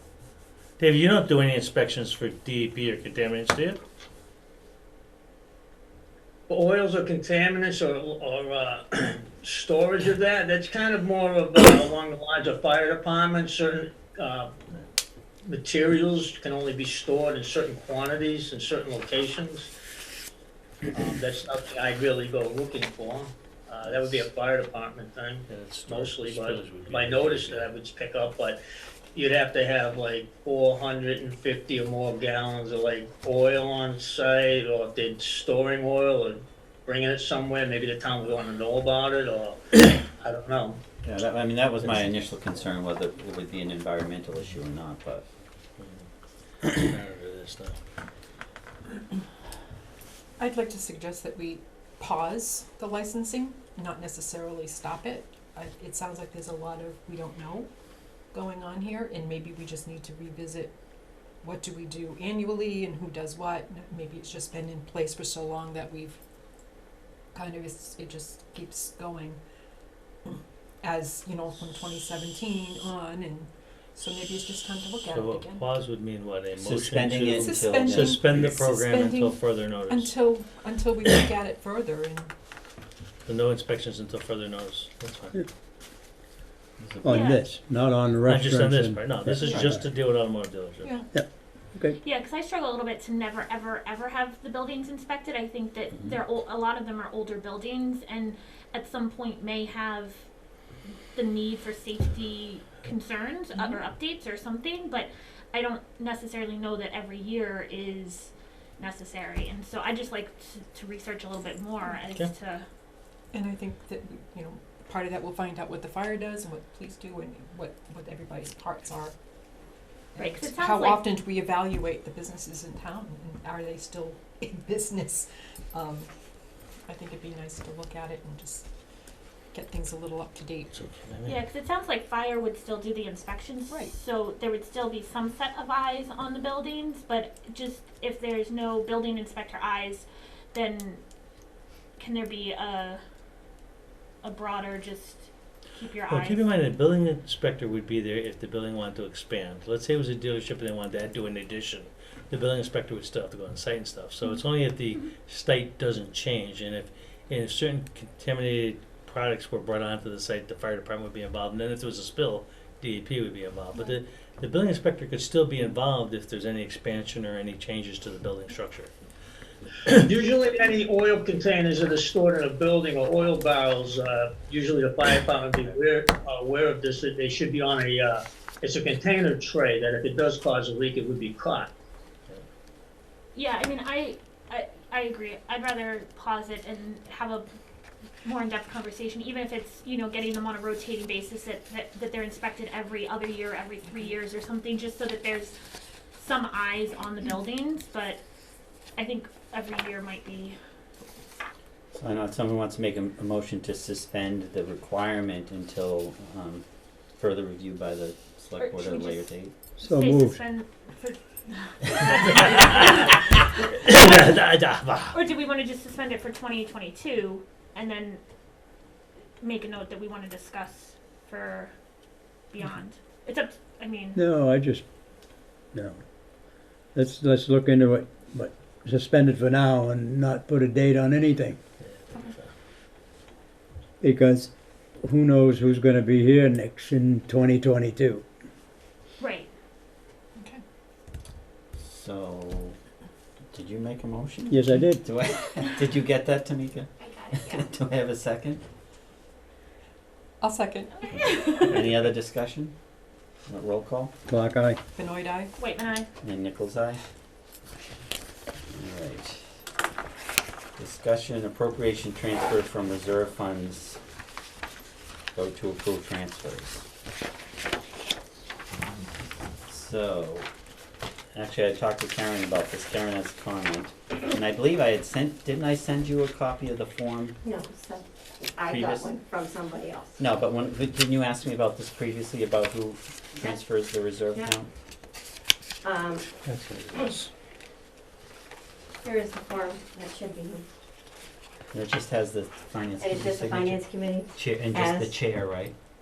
Dave, you don't do any inspections for DEP or contaminants, do you? oils or contaminants or, or, uh, storage of that, that's kind of more of, uh, along the lines of fire departments, certain, uh, materials can only be stored in certain quantities in certain locations. Um, that's something I really go looking for, uh, that would be a fire department thing Yeah, it's- mostly, but spillage would be- my notice that I would pick up, but you'd have to have like four hundred and fifty or more gallons of like oil on site, or if they're storing oil or bringing it somewhere, maybe the town would wanna know about it, or, I don't know. Yeah, that, I mean, that was my initial concern, whether it would be an environmental issue or not, but I don't know this stuff. I'd like to suggest that we pause the licensing, not necessarily stop it. I, it sounds like there's a lot of we don't know going on here, and maybe we just need to revisit what do we do annually and who does what. and Maybe it's just been in place for so long that we've kind of it's, it just keeps going as you know from 2017 on, and so maybe it's just time to look at So it a again pause would mean what, a motion suspending it to until Suspending- then. suspend the program until Suspending further notice? until until we look at it further and. So No inspections until further notice, that's fine. On Oh, Yeah. this, not on the Not just on restaurants this and- part, no, this is Yeah. just to deal with automotive dealership. Yeah. Yeah, because I struggle a little bit to never, ever, ever have the buildings inspected. I think that Mhm. they're ol- a lot of them are older buildings, and at some point may have the need for safety concerns uh, or updates or something. But I don't necessarily know that every year is necessary, and so I just like to, to research a little bit more as Okay. to And I think that, you know, part of that we'll find out what the fire does and what the police do and what, what everybody's parts are. Right, 'cause it And sounds How like- often do we evaluate the businesses in town and are they still in business? Um, I think it'd be nice to look at it and just get things a little up to date. It's okay, I mean, Yeah, because it sounds like fire would still do the inspections. Right. So there would still be some set of eyes on the buildings, but just if there's no building inspector eyes, then can there be a, a broader just keep your Well, eyes? keep in mind, the building inspector would be there if the building wanted to expand. Let's say it was a dealership and they wanted to do an addition. The building inspector would still have to go on site and stuff. So it's only if the site doesn't change and if, and if certain contaminated products were brought onto the site, the fire department would be involved. And then if there was a spill, DEP would be involved. But the, the building inspector could still be involved if there's any expansion or any changes to the building structure. Usually any oil containers that are stored in a building or oil barrels, uh, usually the fire department be aware, aware of this, that they should be on a, uh, it's a container tray, that if it does cause a leak, it would be caught. Yeah, I mean, I, I, I agree. I'd rather pause it and have a more in-depth conversation, even if it's, you know, getting them on a rotating basis that, that, that they're inspected every other year, every three years or something, just so that there's some eyes on the buildings, but I think every year might be, So I know if someone wants to make a, a motion to suspend the requirement until, um, further review by the Or select board at should a we later just- date. So say moved. suspend for, Well, or do we wanna just suspend it for twenty twenty-two and then make a note that we wanna discuss for beyond? It's up, I mean. No, I just, no. Let's, let's look into it, but suspend it for now and not put a date on anything. Because who knows who's gonna be here next in twenty twenty-two. Right. Okay. So, did you make a motion? Yes, I did. Do I, did you get that, Tamika? I got it. Do I have a second? I'll second. Any other discussion? Uh, Roll call, Clock eye. Benoit, aye. Wait, and I. and Nichols' eye? Alright. Discussion appropriation transfer from reserve funds. Go to approve transfers. So, actually, I talked to Karen about this, Karen has a comment, and I believe I had sent, didn't I send you a copy of the form? No, so I got Previous- one from somebody else. No, but when, didn't you ask me about this previously, about who transfers the reserve Yeah. account? Um, here is the form that should be, used. And it just has the finance and committee it's just the signature. finance committee. Chair, and just the as- chair, right?